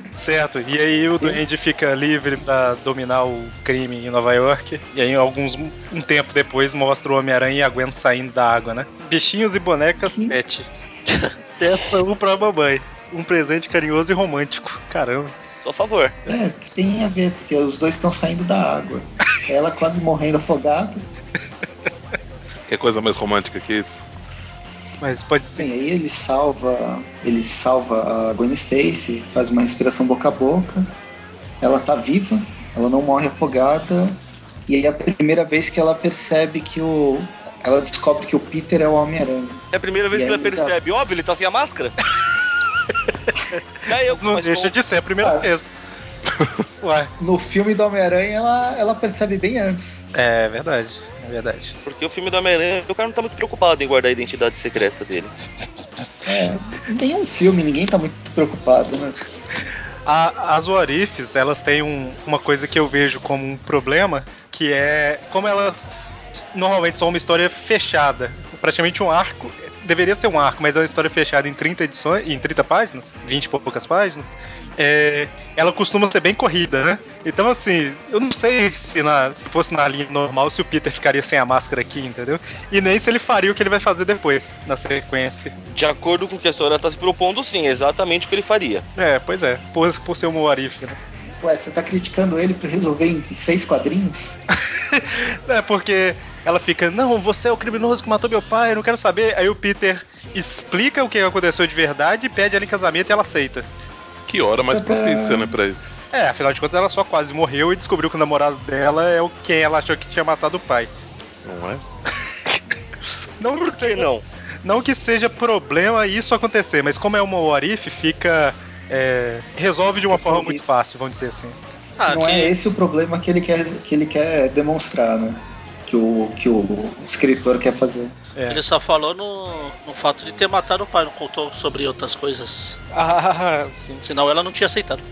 Certo, e aí o Duende fica livre pra dominar o crime em Nova York. E aí, alguns um tempo depois, mostra o Homem-Aranha e a Gwen saindo da água, né? Bichinhos e bonecas é pet. Peça um pra mamãe. Um presente carinhoso e romântico. Caramba. Só a favor. É, que tem a ver, porque os dois estão saindo da água. Ela quase morrendo afogada. Que coisa mais romântica que isso? Mas pode ser. Sim, aí ele salva, ele salva a Gwen Stacy, faz uma respiração boca a boca. Ela tá viva, ela não morre afogada. E aí é a primeira vez que ela percebe que o ela descobre que o Peter é o Homem-Aranha. É a primeira vez E então? que ela ainda- percebe. Óbvio, ele tá sem a máscara. Daí eu Mas não mas deixa sou- de ser a primeira Ah. vez. Ué, No filme do Homem-Aranha, ela, ela percebe bem antes. é verdade. É verdade. Porque o filme do Homem-Aranha, o cara não tá muito preocupado em guardar a identidade secreta dele. É, nenhum filme, ninguém tá muito preocupado, né? A- as Warifs, elas têm um- uma coisa que eu vejo como um problema, que é como elas normalmente são uma história fechada. praticamente um arco. Deveria ser um arco, mas é uma história fechada em 30 edições, em 30 páginas, 20 e poucas páginas. É, ela costuma ser bem corrida, né? Então, assim, eu não sei se, na- se fosse na linha normal se o Peter ficaria sem a máscara aqui, entendeu? E nem se ele faria o que ele vai fazer depois, na sequência. De acordo com o que a história tá se propondo, sim, exatamente o que ele faria. É, pois é, por, por ser um Warif, né? Ué, você tá criticando ele pra resolver em seis quadrinhos? É porque ela fica, não, você é o criminoso que matou meu pai, eu não quero saber. Aí o Peter explica o que aconteceu de verdade, pede ela em casamento e ela aceita. Que hora mais Tadã. propícia, né, pra isso. É, afinal de contas ela só quase morreu e descobriu que o namorado dela é o quem ela achou que tinha matado o pai. Não é? Não que, Sei seja, não. não que seja problema isso acontecer, mas como é uma Warif, fica. é, resolve de uma forma muito fácil, vamos dizer assim. Ah, não que- é esse o problema que ele quer, que ele quer demonstrar, né? Que o, que o escritor quer fazer. É. Ele só falou no, no fato de ter matado o pai, não contou sobre outras coisas. Ah, sim. Senão ela não tinha aceitado.